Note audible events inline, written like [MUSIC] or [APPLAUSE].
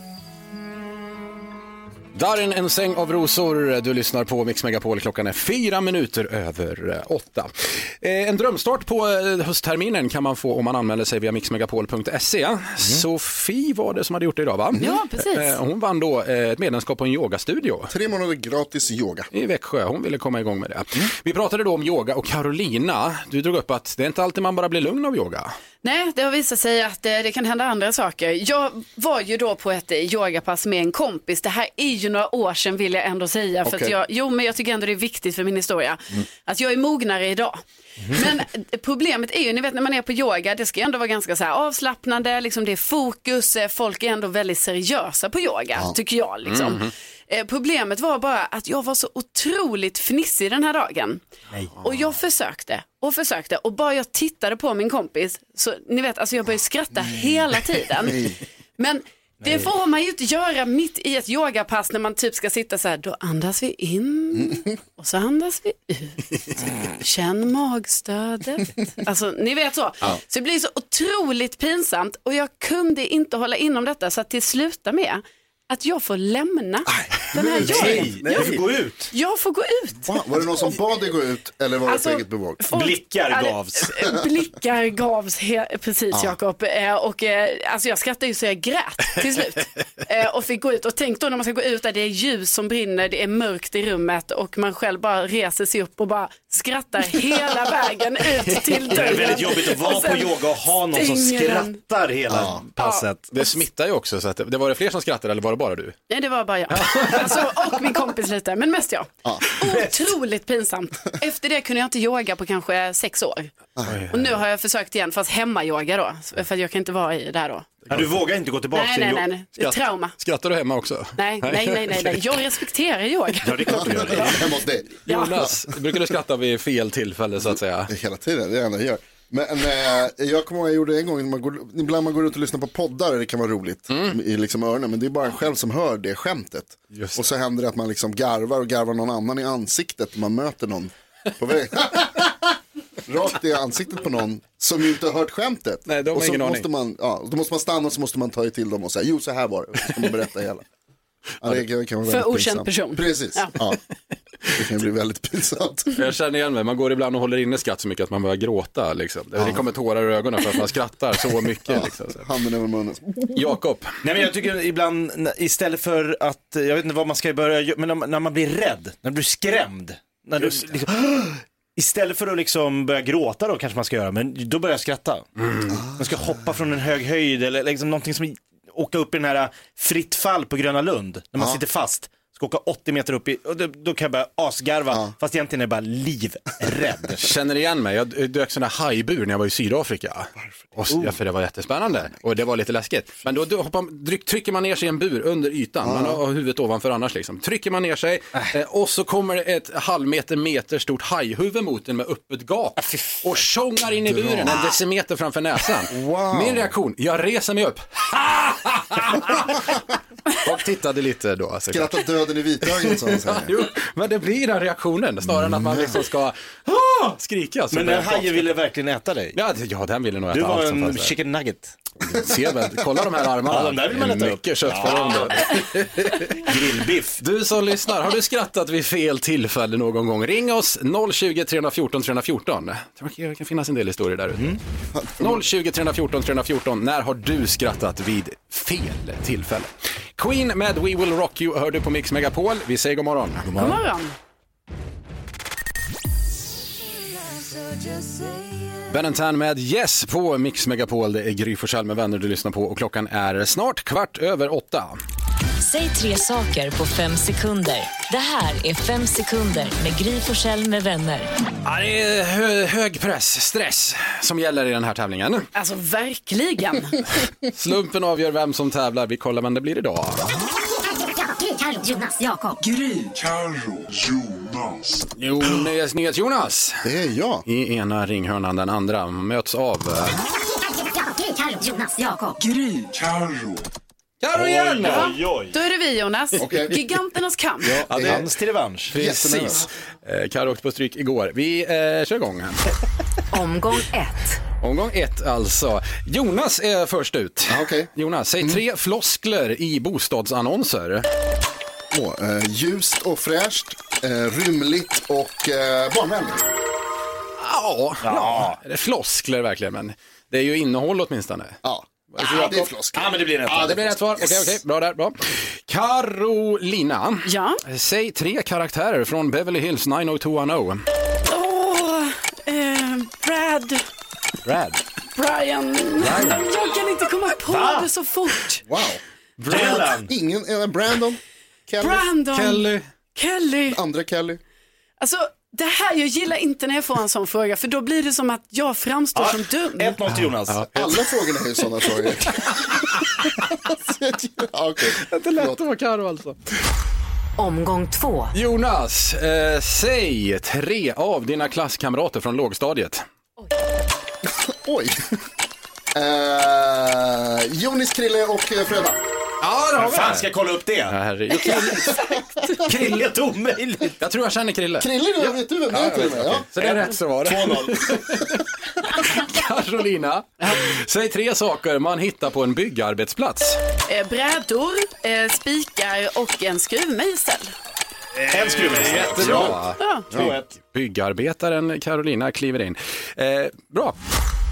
Darin, en säng av rosor. Du lyssnar på Mix Megapol. Klockan är fyra minuter över eh, åtta. Eh, En drömstart på eh, höstterminen kan man få om man anmäler sig via mixmegapol.se. Sofie var det som hade gjort det idag, va? Mm. Ja, precis. Eh, Hon vann då eh, ett medlemskap på en yogastudio Tre månader gratis yoga. i Växjö. Hon ville komma igång med det. Mm. Vi pratade då om yoga och Carolina, du drog upp att det är inte alltid man bara blir lugn av yoga. Nej, det har visat sig att eh, det kan hända andra saker. Jag var ju då på ett eh, yogapass med en kompis. Det här är ju några år sedan vill jag ändå säga. För att Okej. jag, jo, men jag tycker ändå det är viktigt för min historia. Att jag är mognare idag. Men eh, problemet är ju, ni vet när man är på yoga, det ska ju ändå vara ganska så här avslappnande, liksom det är fokus, eh, folk är ändå väldigt seriösa på yoga, tycker jag. Liksom. Eh, Problemet var bara att jag var så otroligt fnissig den här dagen. Och jag försökte och försökte och bara jag tittade på min kompis så ni vet, alltså jag började skratta hela tiden. Men det får man ju inte göra mitt i ett yogapass när man typ ska sitta så här, då andas vi in och så andas vi ut. Känn magstödet. Alltså ni vet så. Så det blir så otroligt pinsamt och jag kunde inte hålla inom detta så att till sluta med att jag får lämna den här yogan. Nej, du får gå ut. Jag får gå ut. Fan, var det någon som bad dig gå ut eller var det Alltså, på eget bevåg? folk- Blickar Ja, det- gavs. [LAUGHS] Blickar gavs, he- precis Jakob. Eh, Och eh, alltså jag skrattade ju så jag grät till [LAUGHS] slut. Eh, Och fick gå ut. Och tänk då när man ska gå ut där det är ljus som brinner, det är mörkt i rummet och man själv bara reser sig upp och bara skrattar hela vägen ut till dörren. Det är väldigt jobbigt att vara Och på sen yoga och ha någon som stänger den. skrattar hela passet. Det smittar ju också, så att, det var det fler som skrattade eller var det bara du? Nej, det var bara jag. [LAUGHS] Alltså, och min kompis lite, men mest jag. Otroligt pinsamt. Efter det kunde jag inte yoga på kanske sex år. Och nu har jag försökt igen, fast hemmayoga då. För att jag kan inte vara i det här då. Ja, du vågar inte gå tillbaka Nej, till nej, yoga. nej, nej. Det är trauma. Skrattar du hemma också? [LAUGHS] Nej, nej, nej, nej, nej. Jag respekterar yoga. Ja, det är klart du gör det. Hemma hos dig. Jonas, brukar du skratta vid fel tillfälle så att säga? Det är [LAUGHS] Hela tiden, det är det enda jag gör. Men eh, jag kommer ihåg jag gjorde en gång, när man går, ibland man går runt och lyssnar på poddar och det kan vara roligt Mm. i liksom öronen, men det är bara en själv som hör det skämtet. Och så händer det att [LAUGHS] man liksom garvar och garvar någon annan i ansiktet när man möter någon på vägen. rakt i ansiktet på någon som ju inte har hört skämtet. Nej, de har och så ingen aning. måste man, ja, då måste man stanna och så måste man ta till dem och säga, jo så här var det. Så ska man [LAUGHS] berätta hela. Ja, det kan, kan vara För väldigt okänd pinsamt. person. Precis, Ja. ja. det kan ju bli väldigt pinsamt. Jag känner igen mig, man går ibland och håller inne skratt så mycket att man börjar gråta. Liksom. Det kommer tårar ur ögonen för att man skrattar så mycket. Liksom. Så. Handen över munnen. Jakob. Nej men jag tycker ibland, n- istället för att, jag vet inte vad man ska börja göra, men när man, när man blir rädd, när man blir skrämd. När du, liksom, [GASPS] istället för att liksom börja gråta då kanske man ska göra, men då börjar jag skratta. Mm. Man ska hoppa från en hög höjd eller liksom någonting som, åka upp i den här äh, fritt fall på Gröna Lund, när man Ja. sitter fast. Ska åka 80 meter upp i, och då, då kan jag börja asgarva, fast egentligen är jag [LAUGHS] bara livrädd. Känner igen mig, jag dök sån där hajbur när jag var i Sydafrika. Och, ja, för det var jättespännande och det var lite läskigt. Men då då hoppar, dryck, trycker man ner sig i en bur under ytan, man har huvudet ovanför annars liksom. Trycker man ner sig eh, och så kommer det ett halvmeter, meter stort hajhuvud mot en med öppet gap. Och tjongar in i buren en decimeter framför näsan. Min reaktion, jag reser mig [LAUGHS] upp. och tittade lite då. såklart. Skratta döden i vitögat som man Ja, [LAUGHS] säger. jo, men det blir den reaktionen snarare än att man liksom ska ah, skrika. så Men blir den det hajen ville verkligen äta dig. Ja, det- ja, alltså, den ville nog Du äta var allt som en fanns där. chicken nugget. Se väl, kolla de här armarna. Ja, de där vill man Det är äta upp. Mycket kött på dem. då. Grillbiff. Du som lyssnar, har du skrattat vid fel tillfälle någon gång? Ring oss 020 314 314. Jag tror Det kan finnas en del historier där Mm. ute. 020 314 314. När har du skrattat vid fel tillfälle? Queen med We Will Rock You hör du på Mix Megapol. Vi säger god morgon. God God morgon. Ben Tan med Yes på Mix Megapol. Det är Gry Forssell med vänner du lyssnar på och klockan är snart kvart över åtta. Säg tre saker på fem sekunder. Det här är Fem sekunder med Gry Forssell med vänner. Ja, det är hö- hög press, stress som gäller i den här tävlingen. Alltså verkligen. Slumpen avgör vem som tävlar. Vi kollar vem det blir idag. Jonas, Jakob. Gry. Jo, nyhets, nyhets Jonas. Det är jag. I ena ringhörnan, den andra möts av... eh, Jonas, Jakob. Gry. Carro igen! Då är det vi Jonas. Giganternas kamp. Ja, det- Dans till revansch. Precis. Eh, Carro åkte på stryk igår. Vi eh, kör igång. Omgång ett. Omgång ett alltså. Jonas är först ut. Ja, okej. Jonas, säg tre floskler i bostadsannonser. Åh, eh, ljust och fräscht, eh, rymligt och eh, barnvänligt. Ja, ja. Är det floskler verkligen? Men det är ju innehåll åtminstone. Ja, ah, det är flosk. Ja, men det blir rätt. Ja, det blir rätt svar. Okej, okej, bra där. Bra. Carolina, Ja. säg tre karaktärer från Beverly Hills 90210. Åh, eh, Brad, Brad. Brian. Jag kan inte komma på det så fort. Wow. Brandon. Ingen, eh, Brandon, Kelly, Brandon, Kelly. Kelly. andra Kelly. Alltså, det här, jag gillar inte när jag får en sån fråga för då blir det som att jag framstår som dum. 1-0 till Jonas. Alla frågorna är ju sådana frågor. ja, okay. Det lät att vara Carro alltså. Omgång två. Jonas, eh, säg tre av dina klasskamrater från lågstadiet. Oj. Eh, Jonis, Krille och eh, Fröda. Ja, det har Vad fan ska jag kolla upp det? Herregud. Krille. [LAUGHS] Helt omöjligt. Jag tror jag känner Krille. Krille, då, vet du vem det är till och med? Ja. Så det är rätt så var det. 2-0. Carolina, säg tre saker man hittar på en byggarbetsplats. Eh, brädor, eh, spikar och en skruvmejsel. En skruvmejsel. Bra. Ja. Byggarbetaren Carolina kliver in. Eh, bra.